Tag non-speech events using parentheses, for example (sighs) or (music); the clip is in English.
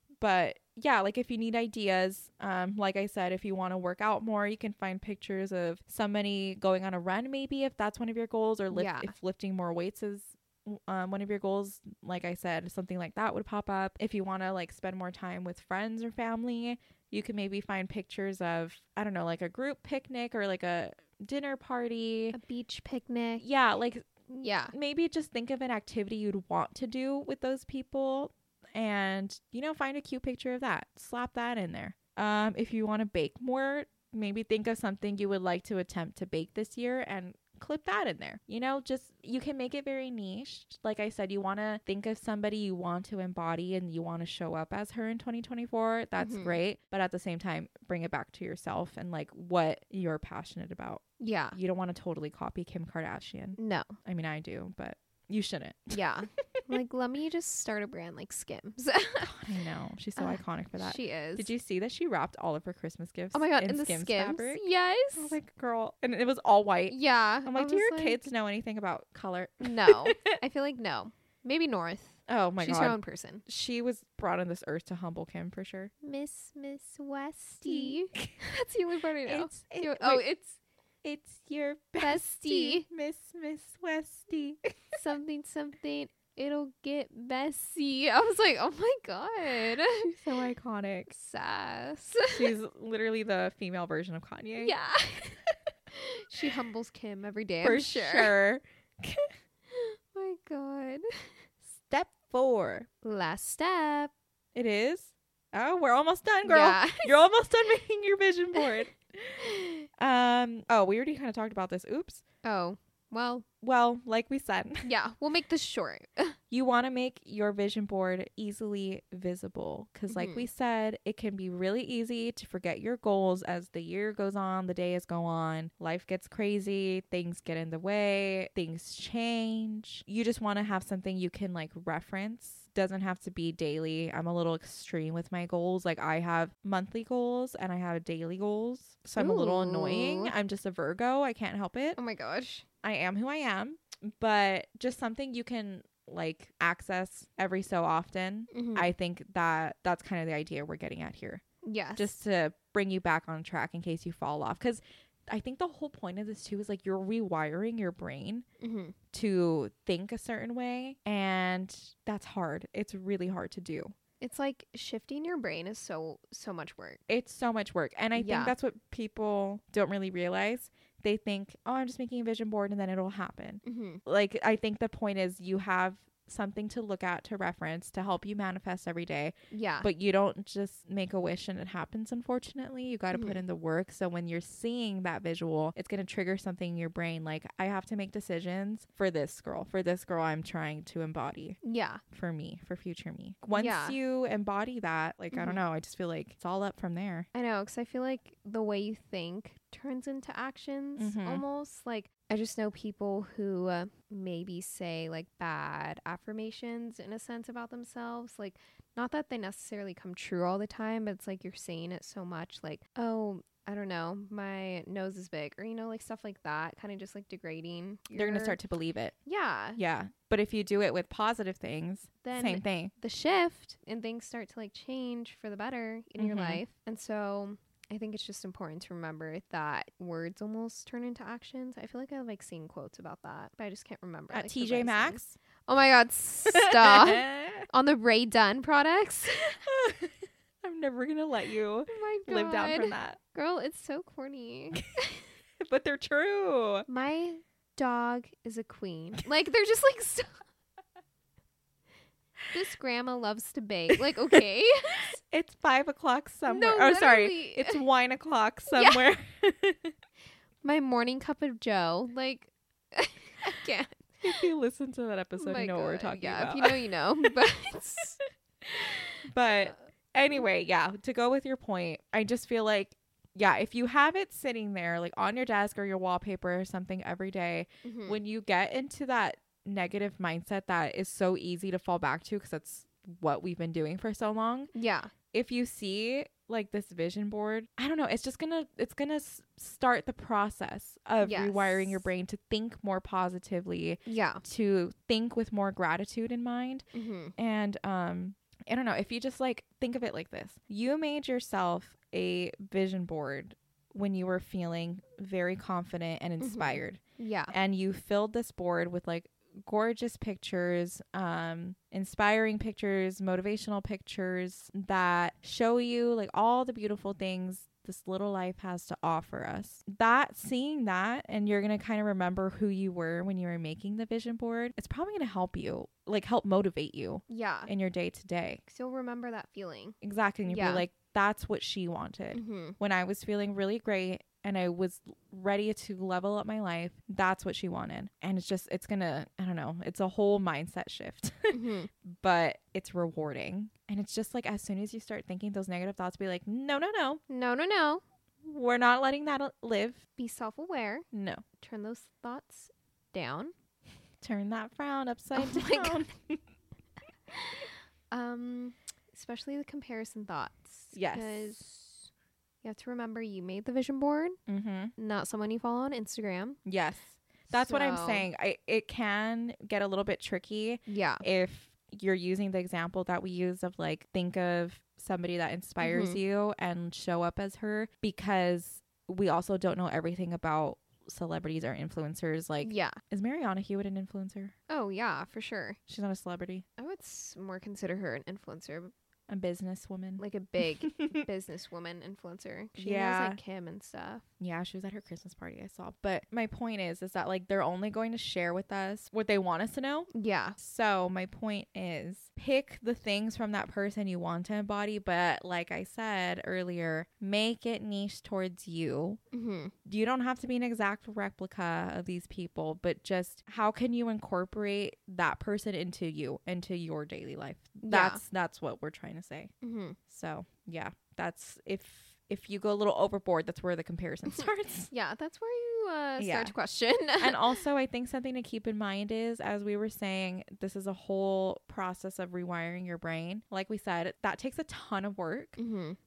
but yeah, like if you need ideas, um, like I said, if you want to work out more, you can find pictures of somebody going on a run, maybe if that's one of your goals, or lift, Yeah. if lifting more weights is um, one of your goals. Like I said, something like that would pop up. If you want to like spend more time with friends or family, you can maybe find pictures of I don't know, like a group picnic or like a dinner party. A beach picnic. Yeah, like Yeah. maybe just think of an activity you'd want to do with those people and you know find a cute picture of that slap that in there um, if you want to bake more maybe think of something you would like to attempt to bake this year and clip that in there you know just you can make it very niche like i said you want to think of somebody you want to embody and you want to show up as her in 2024 that's Mhm. great but at the same time bring it back to yourself and like what you're passionate about Yeah. you don't want to totally copy kim kardashian No. I mean, I do, but you shouldn't. Yeah. (laughs) like let me just start a brand like Skims. I know she's (sighs) so Uh, (laughs) iconic for that. She is. Did you see that she wrapped all of her Christmas gifts? Oh my god, in, in, the Skims, Skims, fabric. Oh Yes. I was like, girl, and it was all white. yeah. I'm like, I do your was like, (laughs) (laughs) kids know anything about color? No. I feel like no. Maybe North. Oh my She's god, her own person. she was brought on this earth to humble Kim for sure. Miss Miss (laughs) Westy. That's the only part I know. It's You- it, oh, wait, it's it's your bestie. bestie, Miss Miss (laughs) Westy. something something. It'll get messy. I was like, oh my god. she's so iconic. Sass. She's literally the female version of Kanye. (laughs) yeah. (laughs) she humbles Kim every day. I'm for sure. sure. Oh my god. Step four. Last step. It is. Oh, we're almost done, girl. Yeah. You're almost done making your vision board. Um. Oh, we already kind of talked about this. Oops. (laughs) Oh, well, Well, like we said, yeah, we'll make this short. (laughs) you want to make your vision board easily visible because, like Mhm. we said, it can be really easy to forget your goals as the year goes on, the days go on, life gets crazy, things get in the way, things change. You just want to have something you can like reference. Doesn't have to be daily. I'm a little extreme with my goals. Like, I have monthly goals and I have daily goals. So I'm a little annoying. Ooh. I'm just a Virgo. I can't help it. Oh my gosh. I am who I am, but just something you can like access every so often. Mhm. I think that that's kind of the idea we're getting at here. yes. Just to bring you back on track in case you fall off cuz I think the whole point of this too is like you're rewiring your brain Mhm. to think a certain way and that's hard. It's really hard to do. It's like shifting your brain is so so much work. It's so much work. And I Yeah. think that's what people don't really realize. They think, "Oh, I'm just making a vision board and then it'll happen." Mm-hmm. like I think the point is you have something to look at to reference to help you manifest every day Yeah. but you don't just make a wish and it happens unfortunately you got to put Mhm. in the work so when you're seeing that visual it's going to trigger something in your brain like i have to make decisions for this girl for this girl i'm trying to embody yeah. for me for future me once Yeah. you embody that like i Mhm. don't know i just feel like it's all up from there I know, because I feel like the way you think turns into actions Mhm. almost. Like, I just know people who uh, maybe say like bad affirmations in a sense about themselves. Like, not that they necessarily come true all the time, but it's like you're saying it so much, like, oh, I don't know, my nose is big, or you know, like stuff like that, kind of just like degrading. They're going to your- start to believe it. Yeah. Yeah. But if you do it with positive things, Then same thing. the shift and things start to like change for the better in your Mhm. life. And so I think it's just important to remember that words almost turn into actions. I feel like I've like seen quotes about that, but I just can't remember. At like, the TJ right Maxx. ones. Oh my god, (laughs) stop. On the Ray Dunn products. (laughs) I'm never going to let you oh my god. (laughs) live down from that. Girl, it's so (laughs) corny. But they're true. my dog is a queen. Like they're just like so (laughs) This grandma loves to bake. Like, okay. It's five o'clock (laughs) somewhere. No, oh, sorry. literally. It's wine o'clock (laughs) Yeah. somewhere. (laughs) my morning cup of joe like i can't if you listen to that episode, Oh My you know what we're God. talking yeah about. if you know you know (laughs) but (laughs) but anyway, yeah, to go with your point, I just feel like, yeah, if you have it sitting there, like on your desk or your wallpaper or something every day, Mhm. when you get into that negative mindset that is so easy to fall back to because that's what we've been doing for so long, yeah if you see like this vision board i don't know it's just gonna it's gonna s- start the process of Yes. rewiring your brain to think more positively yeah to think with more gratitude in mind hmm and um i don't know if you just like think of it like this you made yourself a vision board when you were feeling very confident and inspired yeah and you filled this board with like gorgeous pictures um inspiring pictures motivational pictures that show you like all the beautiful things this little life has to offer us that seeing that and you're gonna kind of remember who you were when you were making the vision board it's probably gonna help you like help motivate you yeah in your day to day so remember that feeling exactly and you'll Yeah. be like that's what she wanted (laughs) hmm when I was feeling really great and I was ready to level up my life, that's what she wanted. And it's just, it's gonna, I don't know, it's a whole mindset shift, (laughs) hmm but it's rewarding. And it's just like as soon as you start thinking those negative thoughts, be like, no, no, no, no no no we're not letting that al- live. be self-aware No, turn those thoughts down turn that frown upside Oh my down. um especially the comparison thoughts Yes. because you have to remember you made the vision board Mm-hmm. not someone you follow on instagram Yes, that's what I'm So, saying. I, it can get a little bit tricky yeah if you're using the example that we use of like think of somebody that inspires Mhm. you and show up as her because we also don't know everything about celebrities or influencers like yeah is mariana hewitt an influencer oh yeah for sure she's not a celebrity I would s- more consider her an influencer, b- a businesswoman like (laughs) (laughs) a big businesswoman influencer. She knows Yeah. like Kim and stuff. yeah she was at her christmas party i saw but my point is is that like they're only going to share with us what they want us to know Yeah, So, my point is pick the things from that person you want to embody, but like I said earlier, make it niche towards you. hmm You don't have to be an exact replica of these people, but just how can you incorporate that person into you, into your daily life? That's that's what we're trying to say. hmm So, yeah, that's if if you go a little overboard, that's where the comparison starts. yeah. That's where you uh, start Yeah. to question. (laughs) (laughs) and also i think something to keep in mind is as we were saying this is a whole process of rewiring your brain like we said that takes a ton of work hmm